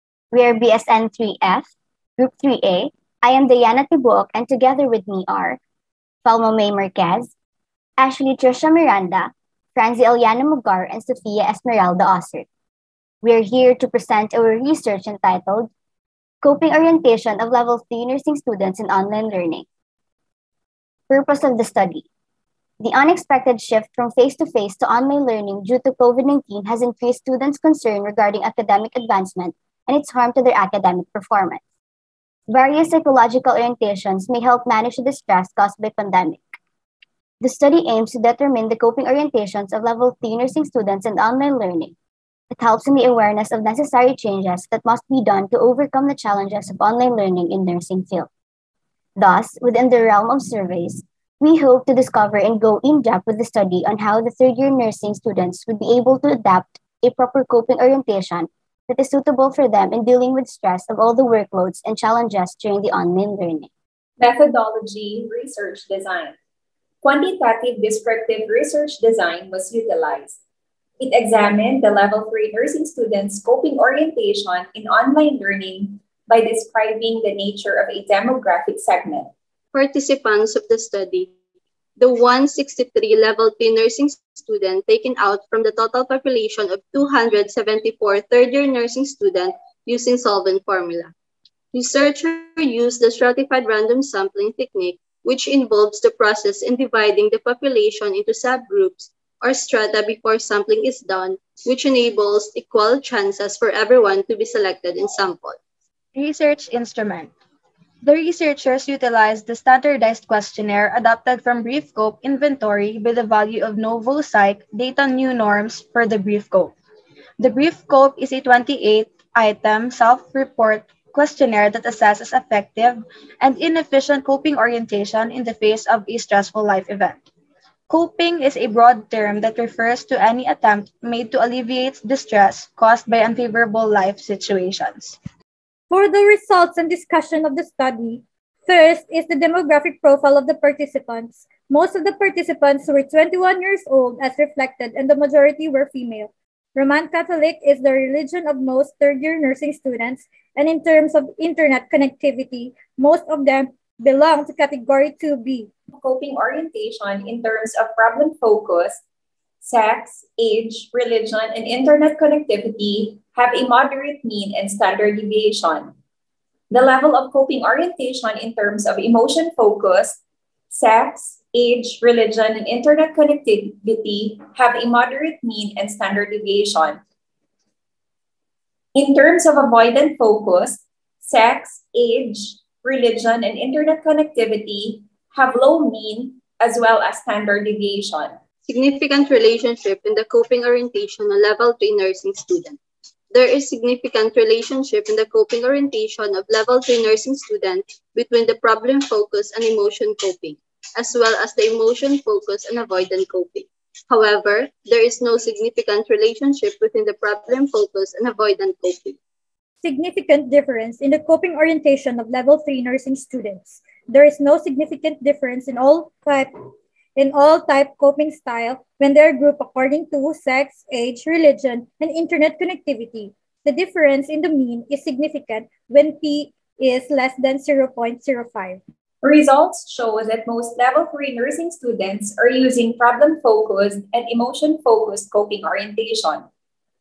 We are BSN 3F, Group 3A. I am Dianne Natibo-oc, and together with me are Felma Mae Marquez, Ashley Trisha Miranda, Franzi Alyanna Mugar, and Sophia Esmeralda Ocer. We are here to present our research entitled Coping Orientation of Level 3 Nursing Students in Online Learning. Purpose of the study. The unexpected shift from face-to-face to online learning due to COVID-19 has increased students' concern regarding academic advancement and its harm to their academic performance. Various psychological orientations may help manage the stress caused by pandemic. The study aims to determine the coping orientations of level 3 nursing students in online learning. It helps in the awareness of necessary changes that must be done to overcome the challenges of online learning in nursing field. Thus, within the realm of surveys, we hope to discover and go in depth with the study on how the third year nursing students would be able to adapt a proper coping orientation that is suitable for them in dealing with stress of all the workloads and challenges during the online learning. Methodology Research Design Quantitative descriptive research design was utilized. It examined the level 3 nursing students' coping orientation in online learning by describing the nature of a demographic segment participants of the study, the 163 level 3 nursing student taken out from the total population of 274 third-year nursing student using Slovin formula. Researcher used the stratified random sampling technique, which involves the process in dividing the population into subgroups or strata before sampling is done, which enables equal chances for everyone to be selected in sample. Research instrument. The researchers utilized the standardized questionnaire adapted from Brief COPE inventory with the value of NovoPsych data new norms for the Brief COPE. The Brief COPE is a 28-item self-report questionnaire that assesses effective and inefficient coping orientation in the face of a stressful life event. Coping is a broad term that refers to any attempt made to alleviate distress caused by unfavorable life situations. For the results and discussion of the study, first is the demographic profile of the participants. Most of the participants were 21 years old as reflected and the majority were female. Roman Catholic is the religion of most third-year nursing students and in terms of internet connectivity, most of them belong to category 2B. Coping orientation in terms of problem focus, sex, age, religion, and internet connectivity have a moderate mean and standard deviation. The level of coping orientation in terms of emotion focus, sex, age, religion, and internet connectivity have a moderate mean and standard deviation. In terms of avoidant focus, sex, age, religion, and internet connectivity have low mean as well as standard deviation. Significant relationship in the coping orientation of level 3 nursing student there is significant relationship in the coping orientation of level 3 nursing students between the problem focus and emotion coping, as well as the emotion focus and avoidant coping. However, there is no significant relationship between the problem focus and avoidant coping. Significant difference in the coping orientation of level 3 nursing students. There is no significant difference in all type in all type coping style when they are grouped according to sex, age, religion, and internet connectivity. The difference in the mean is significant when P is less than 0.05. Results show that most level 3 nursing students are using problem-focused and emotion-focused coping orientation.